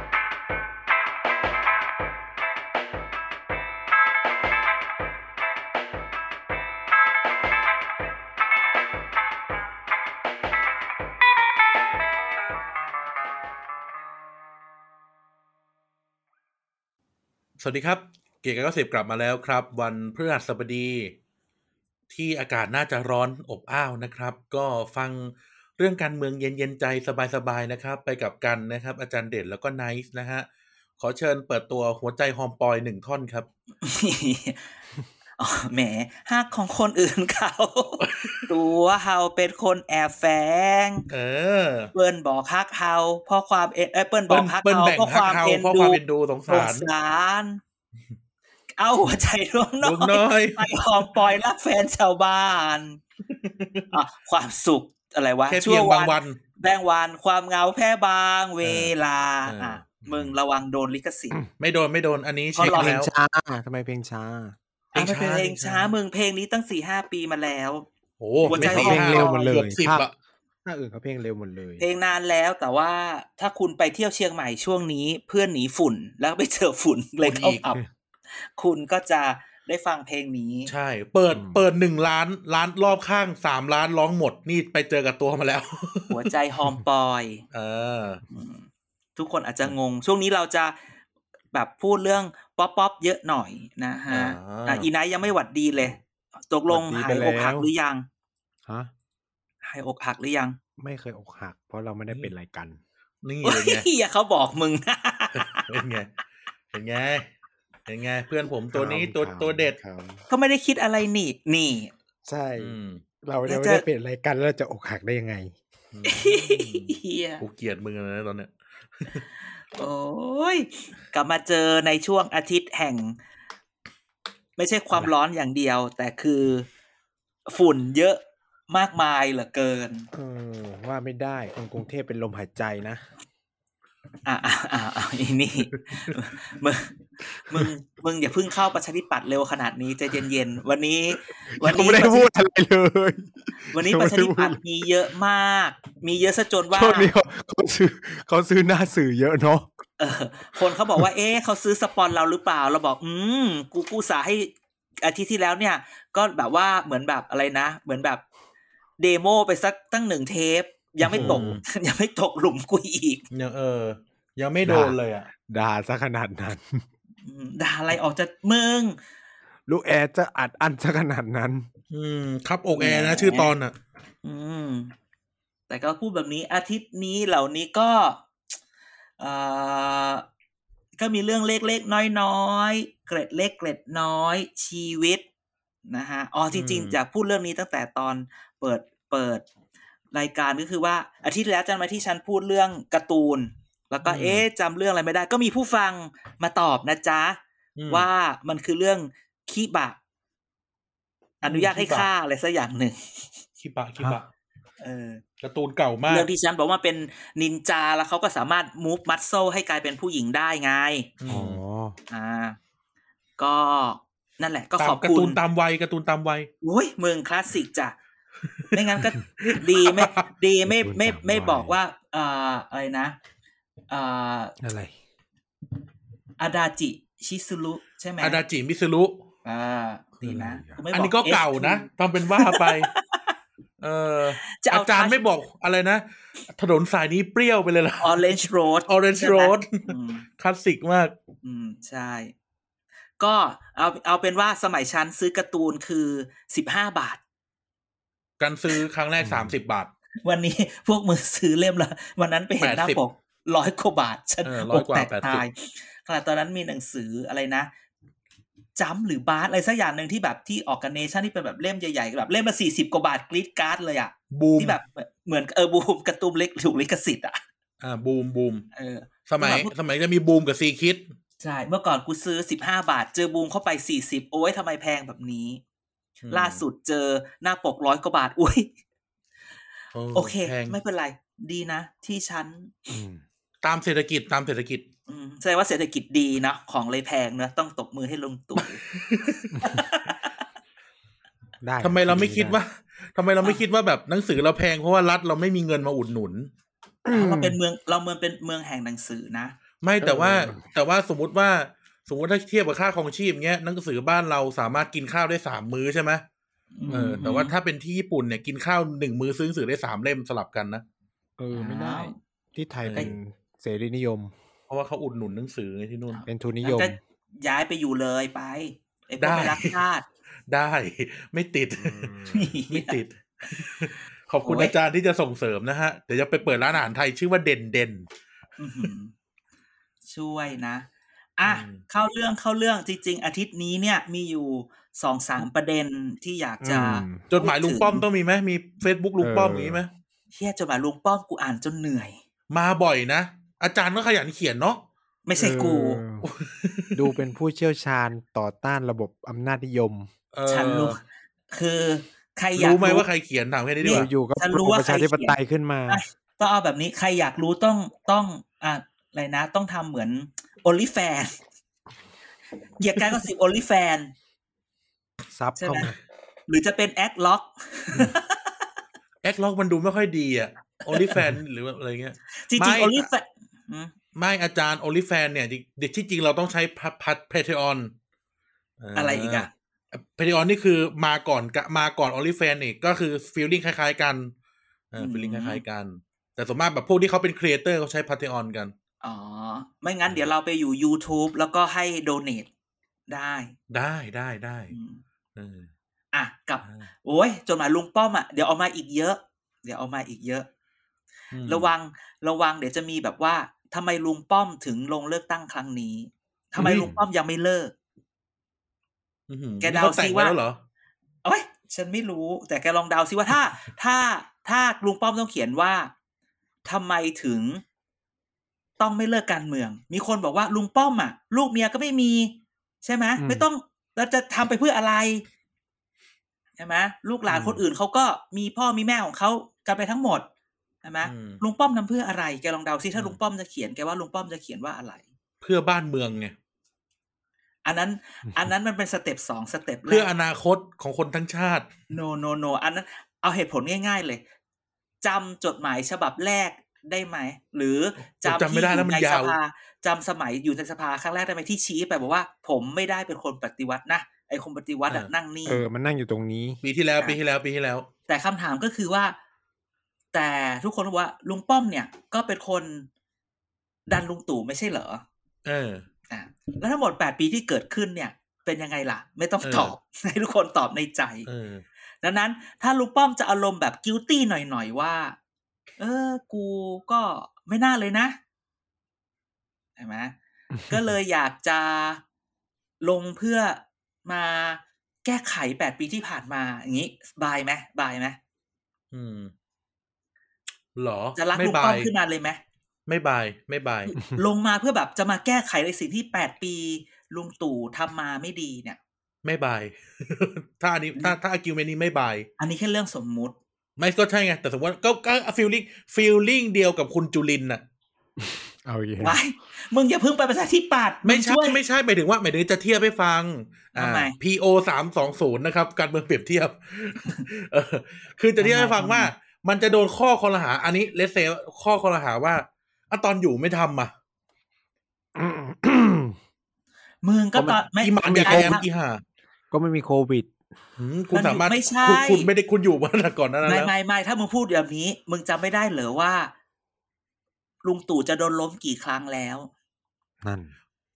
สวัสดีครับ เกียร์กายก็สิบกลับมาแล้วครับ วันพฤหัสบดี ที่อากาศน่าจะร้อนอบอ้าวนะครับ ก็ฟังเรื่องการเมืองเย็นๆใจสบายๆนะครับ ไปกับกันนะครับ อาจารย์เด่นแล้วก็ไนซ์นะฮะขอเชิญเปิดตัวหัวใจหอมปอยหนึ่งท่อนครับ อ๋อแหมหักของคนอื่นเขา ตัวเฮาเป็นคนแอบแฝง เออ เปิ้นบอกฮักเฮาเพราะความเอ็นเอ้ยเปิ้นบอ เปิ้ ก ล ฮัก เปิ้ล เฮา แบ่ง เพราะ ฮักความ เขา เอ็น เพราะคดูวามเป็นดูสง ส สาง ร สารเอาหัวใจร่วงน้ ลุงน้ อ อย ย ไปหอมปล่อยรักแฟนชาว บ้านอ่ะความสุขอะไรวะ แค่เพียงบางวัน แบงวันความเหงาแพ้บางเวลา เอออ่ ่ะมึงระวังโดนลิขสิทธิ์ ไม่โดนไม่โดนอันนี้เช็ค เพราะเรา เพลง แล้ว ช้าทำไมเพลงช้า อ่ะมันเป็นเพ เพ ล ล ง ง ช้า ช้า มึงเพลงนี้ตั้งสี่ห้าปีมาแล้ว โอ้ หัวใจ ไม่ หอม สี่ เร็วหมดเลย กือบสิบอะ ถ้าอื่นเขาเพลงเร็วหมดเลย เพลงนานแล้วแต่ว่าถ้าคุณไปเที่ยวเชียงใหม่ช่วงนี้เพื่อนหนีฝุ่น แล้วไปเจอฝุ่นเลยเข้าอับ คุณก็จะได้ฟังเพลงนี้ ใช่ เปิดเปิดหนึ่งล้านล้านรอบข้างสามล้านร้องหมดนี่ไปเจอกับตัวมาแล้ว หัวใจหอมปอย เออ ทุกคนอาจจะงง ช่วงนี้เราจะแบบพูดเรื่องป๊อปป๊อปเยอะหน่อยนะฮะ อ่า อ่ะอีไนท์ยังไม่หวัดดีเลย ตกลงหายอกหักหรือยัง ฮะ หายอกหักหรือยัง ไม่เคยอกหัก เพราะเราไม่ได้เป็นรายกัน นี่ เฮ้ เป็นไง ยเขาบอกมึง เป็นไงเป็นไงเป็นไง เพื่อนผมตัวนี้ ครับ ตัว ครับ ตัวเด็ด ครับ ก็ไม่ได้คิดอะไรนี่นี่ ใช่ อืม เรา แล้วไม่จะ ได้เป็นรายกันแล้วเราจะอกหักได้ยังไง อืม เฮีย กูเกลียดมึงนะตอนเนี้ย โอ้ยกลับมาเจอในช่วงอาทิตย์แห่ง ไม่ใช่ความร้อนอย่างเดียว แต่คือฝุ่นเยอะมากมายเหลือเกิน เออว่าไม่ได้คนกรุงเทพเป็นลมหายใจนะ อ่าอ่าอ่าอ่าอีนี่ มึงมึงมึงอย่าเพิ่งเข้าประชาธิปัตย์เร็วขนาดนี้ใจเย็นๆวันนี้ วัน เขา นี้ ไม่ได้พูดอะไรเลย วันนี้ประชาธิปัตย์มีเยอะมาก มีเยอะซะจนว่า ช่วงนี้เขาเขาซื้อเขาซื้อหน้าสื่อเยอะเนาะ เออคนเขาบอกว่า เอ๊ะเขาซื้อสปอนเราหรือเปล่า เราบอก อืม กูกูสาให้อาทิตย์ที่แล้วเนี่ย ก็แบบว่าเหมือนแบบอะไรนะ เหมือนแบบเดโมไปสักตั้งหนึ่งเทป ยังไม่ตก ยังไม่ตกหลุมกูอีก ยังเออ ยังไม่โดนเลยอ่ะ ด่าซะขนาดนั้น อืมด่าอะไรออกจะมึง ลูกแอร์จะอัดอั้นซะขนาดนั้น อืม ครับอกแอร์นะ ชื่อตอนอ่ะ อืม แต่ก็พูดแบบนี้อาทิตย์นี้เหล่านี้ก็เอ่อก็มีเรื่องเล็กๆน้อยๆเกร็ดเล็กเกร็ดน้อยชีวิตนะฮะอ๋อจริง อืม ๆจะพูดเรื่องนี้ตั้งแต่ตอนเปิดเปิด รายการก็คือว่า อาทิตย์ที่แล้วจันมาที่ฉันพูดเรื่องการ์ตูน แล้วก็เอ๊ะจำเรื่องอะไรไม่ได้ ก็มีผู้ฟังมาตอบนะจ๊ะ อืม ว่ามันคือเรื่องคีบะ อนุญาตให้ คิบะ ฆ่าอะไรสักอย่างหนึ่ง คิบะคิบะ เออ การ์ตูนเก่ามาก เรื่องที่ฉันบอกว่าเป็นนินจาแล้วเขาก็สามารถ move muscle ให้กลายเป็นผู้หญิงได้ไง อืม อ๋อ อ่า ก็นั่นแหละ ก็ ตาม ขอบ การ์ คุ ตู ณ นตามวัยการ์ตูนตามวัย โอ้ยเมืองคลาสสิกจ้ะ ไม่งั้น ก็ ดีไม่ดีไม่ การ์ตูน ไม่ ตามวัย ไม่บอกว่าเอ่ออะไรนะเอ่อ อะไร อาดาจิ ชิซุรุใช่ไหม อาดาจิมิซึรุ อ่าดีนะ คืออะไรกูไม่บอ่ะอันนี้ก็เก่านะทำเป็นว่าไป เออ จะเอา อาจารย์ไม่บอกอะไรนะ ถนนสายนี้เปรี้ยวไปเลยล่ะ ออเรนจ์โรด Orange Road คลาสสิกมาก อืมใช่ ก็เอาเอาเป็นว่าสมัยชั้นซื้อการ์ตูนคือสิบห้าบาท การซื้อครั้งแรก อืม สามสิบบาท วันนี้ พวกมือซื้อเล่มละวันนั้นไปเห็นหน้า 80 ปกร้อยกว่าบาท ฉัน เออร้ อ อย ก กว่า แตก แปดสิบ ตายขณะตอนนั้นมีหนังสืออะไรนะจัมหรือบาร์อะไรสักอย่างหนึ่งที่แบบที่ออกกันเนชั่นที่เป็นแบบเล่มใหญ่ๆแบบเล่มละสี่สิบกว่าบาทกรีดการ์ดเลยอ่ะ บูม ที่แบบเหมือนเออบูมการ์ตูนเล็กถูกลิขสิทธิ์อ่ะ อ่าบูมบูม เออ สมัย สมัยพวก สมัยจะมีบูมกับซีคิด ใช่เมื่อก่อนกูซื้อสิบห้าบาท เจอบูมเข้าไปสี่สิบโอ้ยทำไมแพงแบบนี้ อืม ล่าสุดเจอหน้าปกร้อยกว่าบาทอุ้ยโอเค แพง ไม่เป็นไร ดีนะ ที่ฉัน อืม ตามเศรษฐกิจตามเศรษฐกิจ อืมแสดงว่าเศรษฐกิจดีเนอะของเลยแพงเนอะต้องตบมือให้ลงตู่ ได้ ทำไมเราไม่คิดว่าทำไมเราไม่คิดว่าแบบหนังสือเราแพงเพราะว่ารัฐเราไม่มีเงินมาอุดหนุน อืม เราเป็นเมืองเราเมืองเป็นเมืองแห่งหนังสือนะ ไม่แต่ว่า เออ แต่ว่าสมมติว่าสมมติถ้าเทียบกับค่าของชีพเงี้ยหนังสือบ้านเราสามารถกินข้าวได้สามมื้อใช่ไหมเออแต่ว่าถ้าเป็นที่ญี่ปุ่นเนี่ยกินข้าวหนึ่งมื้อซื้อหนังสือได้สามเล่มสลับกันนะ เออไม่ได้ อ้าว ที่ไทยเป็นเสรีนิยม เพราะว่าเขาอุดหนุนหนังสือไงที่นู่น เป็นทุนนิย งั้น ม ก็ย้ายไปอยู่เลยไปไอ้พวกไม่รักชาติ ได้ ไม่ติด ไม่ติด ขอบคุณ โอ้ย อาจารย์ที่จะส่งเสริมนะฮะ เดี๋ยวจะไปเปิดร้านอาหารไทยชื่อว่าเด่นเด่น อื้อหือช่วยนะ อ่ะ อืม เข้าเรื่องเข้าเรื่องจริง ๆ อาทิตย์นี้เนี่ยมีอยู่สองสามประเด็นที่อยากจะ อืม จดหมายลุงป้อมต้องมีไหมมี Facebook ลุงป้อม เออ มีไหม เฮียจดหมายลุงป้อมกูอ่านจนเหนื่อย มาบ่อยนะ อาจารย์ก็ขยันเขียนเนาะ ไม่ใช่กู เออดูเป็นผู้เชี่ยวชาญต่อต้านระบบอำนาจนิยม เออ ฉันรู้คือใครอยาก รู้ไหมว่าใครเขียนถามแค่นี้ดีกว่า อยู่ๆก็ ฉันรู้ ปลุก ว่า ประชาธิปไตยขึ้นมา ใครเขียน ต้องเอาแบบนี้ใครอยากรู้ต้องต้องอ่ะอะไรนะ ต้องทำเหมือนโอลิแฟนเกียร์การก็สิบโอลิแฟน ซับ ใช่ เข้า ไหม มา หรือจะเป็นแอดล็อก แอคล็อกมันดูไม่ค่อยดีอะโอลิแฟน หรืออะไรเงี้ย จริง ไม่ ๆโอลิแฟน ไม่อาจารย์โอลิแฟนเนี่ยจริงเด็กที่จริงเราต้องใช้พัดพัดเพเทออน อะไรอีกอะ เพเทออนนี่คือมาก่อนกะมาก่อนโอลิแฟนนี่ก็คือฟีลลิ่งคล้าย ๆ กันเออฟีลลิ่งคล้ายๆกัน แต่ส่วนมากแบบพวกที่เขาเป็นครีเอเตอร์เขาใช้พัดเทออนกัน อ๋อ ไม่งั้นเดี๋ยวเราไปอยู่ YouTube แล้วก็ให้โดเน a t ได้ ได้ได้ได้ อืม เออ อ่ะกลับ โอ้ยจดหมายลุงป้อมอ่ะ เดี๋ยวเอามาอีกเยอะ เดี๋ยวเอามาอีกเยอะ อืม ระวังระวังเดี๋ยวจะมีแบบว่าทำไมลุงป้อมถึงลงเลือกตั้งครั้งนี้ทำไมลุงป้อมยังไม่เลิก อื้อหือ แก นี่ เดา ขแต่ สิ ง ว่า ไแล้วเหรอ เอ้ยฉันไม่รู้ แต่แกลองเดาสิว่าถ้า ถ้าถ้าลุงป้อมต้องเขียนว่าทำไมถึง ต้องไม่เลิกการเมือง มีคนบอกว่าลุงป้อมอ่ะ ลูกเมียก็ไม่มี ใช่ไหม อืม ไม่ต้องเราจะทำไปเพื่ออะไร ใช่ไหมลูกหลานคนอื่นเขาก็มีพ่อมีแม่ของเขากันไปทั้งหมดใช่ไหม อืม ลุงป้อมทำเพื่ออะไรแกลองเดาสิถ้า อืม ลุงป้อมจะเขียนแกว่าลุงป้อมจะเขียนว่าอะไร เพื่อบ้านเมืองไง อันนั้น อันนั้นมันเป็นสเต็ปสองสเต็ปแรก เพื่ออนาคตของคนทั้งชาติ โนโนโนอันนั้นเอาเหตุผลง่าย ๆ เลยจำจดหมายฉบับแรกได้ไหม หรือจำ จำไม่ได้แล้วมัน ที่อยู่ใน ยาว สภาจำสมัยอยู่ในสภาครั้งแรกได้ไหมที่ชี้ไปบอกว่า ผมไม่ได้เป็นคนปฏิวัตินะไอ้คนปฏิวัติอะนั่งนี่ง เออ มันนั่งอยู่ตรงนี้ ปีที่แล้ว อ่ะ ปีที่แล้วปีที่แล้ว แต่คำถามก็คือว่า แต่ทุกคนก็บอกว่า ลุงป้อมเนี่ย ก็เป็นคนดันลุงตู่ไม่ใช่เหรอ เออ อ่ะแล้วทั้งหมดแปดปีที่เกิดขึ้นเนี่ย เป็นยังไงล่ะ ไม่ต้อง เออ ตอบ ให้ทุกคนตอบในใจ เออ ดังนั้นถ้าลุงป้อมจะอารมณ์แบบกิ i ตี้หน่อยๆ ว่า เออ กูก็ไม่น่าเลยนะใช่ไหม ก็เลยอยากจะลงเพื่อมาแก้ไขแปดปีที่ผ่านมา อย่างนี้บายไหมบายไหม อืมเหรอ จะรัก ไม่ ลุงป้อบ าม ย ขึ้นมา เลยไหม ไม่บายไม่บาย ลงมาเพื่อแบบจะมาแก้ไขในสิ่งที่แปดปี ลุงตู่ทำมาไม่ดีเนี่ย ไม่บาย ถ้าอันนี้ถ้าถ้าอากิวเมนนี้ไม่บาย อันนี้แค่เรื่องสมมุติ ไม่ก็ใช่ไง แต่สมมติว่าก็ก็ฟีลลิ่งฟีลลิ่งเดียวกับคุณจุลินน่ะ เอาอย่าง ไว้ มึงอย่าเพึ่งไปประชาธิปัตย์ ไม่ใช่ งวย ไม่ใช่หมายถึงว่าหมายถึงจะเทียบให้ฟัง อ่า ทำไม PO สามสองศูนย์นะครับ การเมืองเปรียบเทียบ เออ คือจะเทียบให้ฟังว่า มันจะโดนข้อคอรหา อันนี้เลสเซข้อคอรหาว่าอะตอนอยู่ไม่ทำอ่ะ มึงก็ตอนไม่ อีหมันอ ไม่ ยากแอ ได้ ม นะ อีห่า ก็ไม่มีโควิด หืมคุณสามารถ มันอยู่ไม่ใช่ คุณคุณไม่ได้คุณอยู่มาก่อนหนานั้น ไม่ แล้ว ไม่ไม่ถ้ามึงพูดแบบนี้ มึงจำไม่ได้เหรอว่า ลุงตู่จะโดนล้มกี่ครั้งแล้ว นั่น